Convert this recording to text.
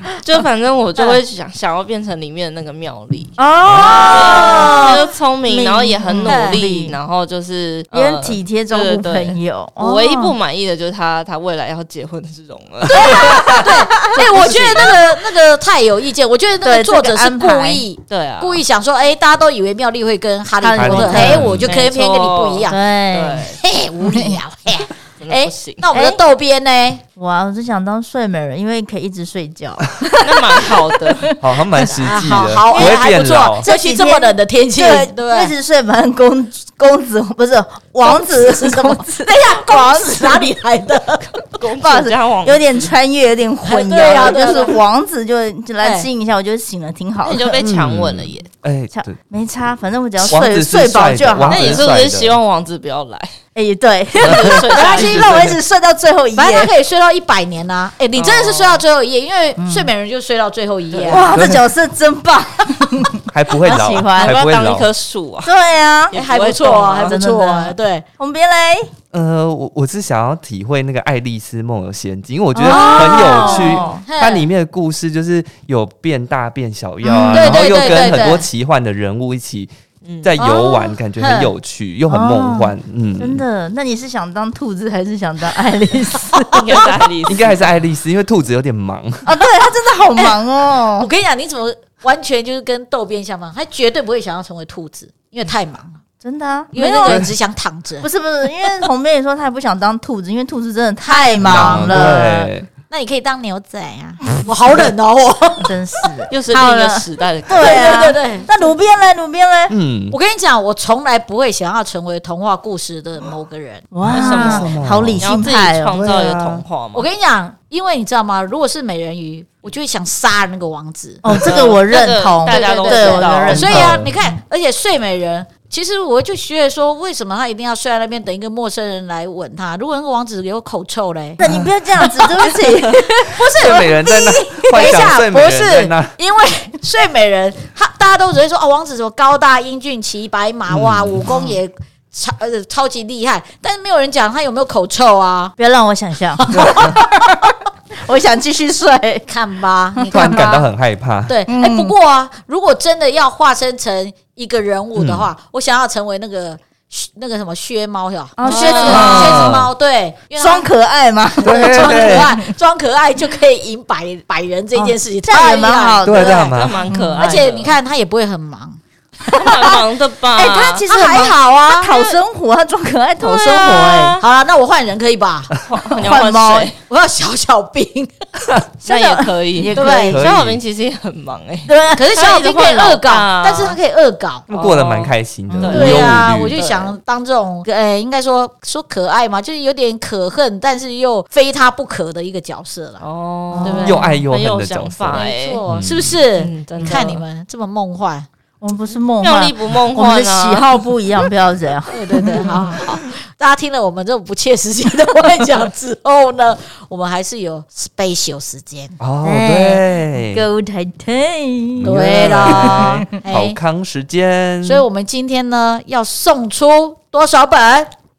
就反正我就会想想要变成里面的那个妙丽。哦，就是聪明，明然后也很努嗯力，对然后就是也呃很体贴照对顾对对朋友。我唯一不哦满意的就是他，他未来要结婚的是容儿，哎、我觉得那个那个太有意见，我觉得那个对作这者个是安故排意对啊，故意想说，哎、大家都以为妙丽会跟哈利哈利波波特，特哎、我就可以没偏跟你不一样，对，对，嘿，无聊，嘿，真的哎、不行，那我们的豆边呢？哇，我就想当睡美人，因为可以一直睡 觉。那蛮好的，好像蛮实啊际 好的，好，不哎会还不变错老，。尤其这么冷的天气，对不一对？直睡，反正公公子不是王子，是公子，等一下，公子哪里来 的？公好意主思加网有点穿越，有点混对啊淆，对啊就对啊是王子就就来对吸引一下，我就醒了，挺好那你的。就被强吻了耶。哎，差对，没差，反正我只要王睡子是睡饱帅的就好王那子。你是不是希望王子不要来？ 哎，对，睡下是 去因为我一直睡到最后一反正他页。可以睡到一百年呐。哎，你真的是睡到最后一页，因为睡美人就睡到最后一页啊。哇，这角色真棒！还不会老喜，欢还要不不会要当一老。棵树啊？对啊，哎还不错啊，还不也不会懂啊错啊，真对，我们别来，呃，我我是想要体会那个《爱丽丝梦游仙境》，因为我觉得很有趣。哦它里面的故事就是有变大变小妖嗯啊，对然后对又对跟对很多对奇幻的人物一起嗯在游玩，哦感觉很有趣又很梦幻。嗯，真的，那你是想当兔子还是想当爱丽丝？ 应该是爱丽丝应该还是爱丽丝，因为兔子有点忙。啊，对他真的好忙我哦。跟你讲，你怎么完全就是跟豆边相反？他绝对不会想要成为兔子，因为太忙了，真的啊，因为没那有个人只想躺着不。是不是，因为红妹也说她也不想当兔子，因为兔子真的太忙了，对，那你可以当牛仔啊！ 我好冷哦，我。真是。又是另一个时代的歌。对啊，对对 对 那鲁边嘞，鲁边嘞，嗯，我跟你讲，我从来不会想要成为童话故事的某个人。哇为什么为什么好理你要性自己派哦。创造一个童话嘛我？跟你讲，因为你知道吗？如果是美人鱼，我就会想杀那个王子。哦，这个我认同，这个大家都对知我道就哦真认同。的所以啊，你看，而且睡美人，其实我就觉得说，为什么他一定要睡在那边等一个陌生人来吻他？如果那个王子有口臭嘞，那你不要这样子，对不 起。睡美人在那，等 一幻想下，睡不美人在是那，因为睡美人，他大家都只会说哦，王子什么高大英俊、骑白马，哇，嗯武功也超呃超级厉害，但是没有人讲他有没有口臭啊？不要让我想象， 我想继续睡。看吧，你突然看感到吧。很害怕。 对，哎、嗯不过啊，如果真的要化身成一个人物的话，嗯我想要成为那个薛那个什么薛猫呀，哦薛子哦猫，薛子猫，对，因为它装可爱吗？对对装可对，爱，装可爱就可以赢百百人这件事情，哦这样太也厉蛮害了。好对这的。样那蛮蛮可爱的，而且你看，他也不会很忙，嗯他蛮忙的吧？哎、他其实很还忙好啊他。讨生活，他装可爱讨生活、对啊哎、好了，那我换人可以 吧？换你要换猫换谁？我要小小兵，那也可以，也可对不以对？可以小小兵其实也很忙哎、对，啊可是小小兵可以恶搞，他一直换老但大是他可以恶搞。他们过得蛮开心的，哦无对啊忧呀、无我虑。就想当这种，呃、应该说说可爱嘛，就是有点可恨，但是又非他不可的一个角色啦。哦对不对又爱又很恨有的角想色，法哎、没错，嗯是不是？嗯真你的看你们这么梦幻，我们不是梦妙幻丽，不梦我们的幻喜啊！好不一样，不要这样。对对对，好 好好。大家听了我们这种不切实际的幻想之后呢， 我们还是有 special 时间。哦，哎对， Go 太太，对啦，好哎，康时间，所以我们今天呢要送出多少本？